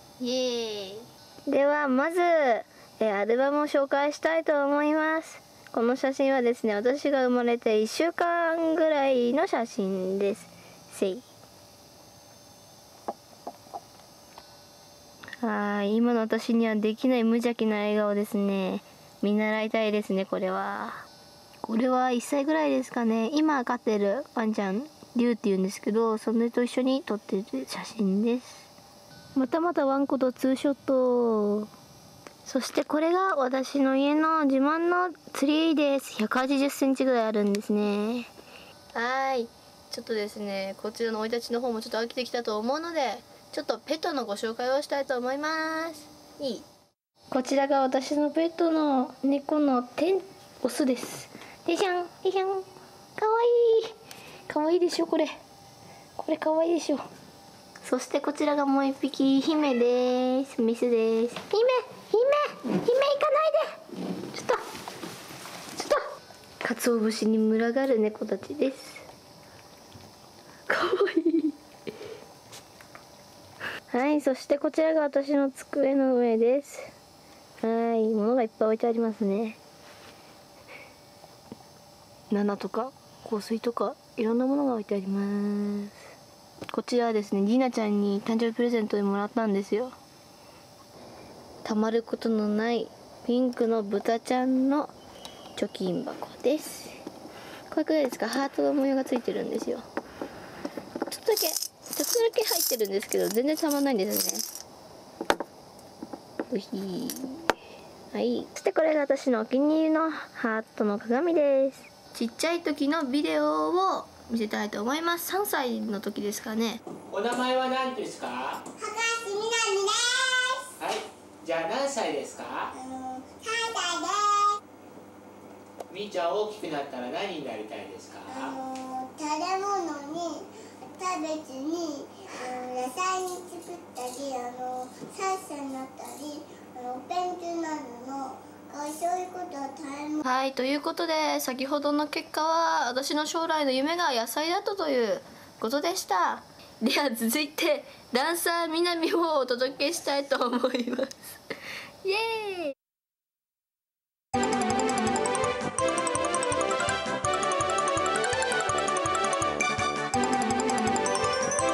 イエーイ。ではまずえアルバムを紹介したいと思います。この写真はですね私が生まれて1週間ぐらいの写真です。せい。はい。今の私にはできない無邪気な笑顔ですね。見習いたいですねこれは。これは1歳ぐらいですかね。今飼ってるワンちゃんリュウって言うんですけどそれと一緒に撮ってる写真です。またまたワンコとツーショット。そしてこれが私の家の自慢のツリーです。180センチぐらいあるんですね。はい。ちょっとですねこちらの生い立ちの方もちょっと飽きてきたと思うのでちょっとペットのご紹介をしたいと思います。いい。こちらが私のペットの猫のテンオスですでしゃんでしゃんかわいい。かわいいでしょ？これ。これかわいいでしょ？そしてこちらがもう一匹姫です。メスです。姫！姫！姫行かないで！ちょっと！ちょっと！鰹節に群がる猫たちです。かわいい。はいそしてこちらが私の机の上です。はい物がいっぱい置いてありますね7とか香水とかいろんなものが置いてあります。こちらはですねりなちゃんに誕生日プレゼントでもらったんですよ。たまることのないピンクの豚ちゃんの貯金箱です。これくらいですか？ハートの模様がついてるんですよ。ちょっとだけちょっとだけ入ってるんですけど全然たまんないんですね。うひはい。そしてこれが私のお気に入りのハートの鏡です。ちっちゃい時のビデオを見せたいと思います。3歳の時ですかね。お名前は何ですか？高橋みなみです。はい。じゃあ何歳ですか？三歳でみーちゃん大きくなったら何になりたいですか？す。あの、食べ物に、キャベツに、野菜に作ったり、あの、サッサになったり、あの、お弁当などの、はいということで先ほどの結果は私の将来の夢が野菜だったということでした。では続いてダンサーみなみをお届けしたいと思います。イエーイ。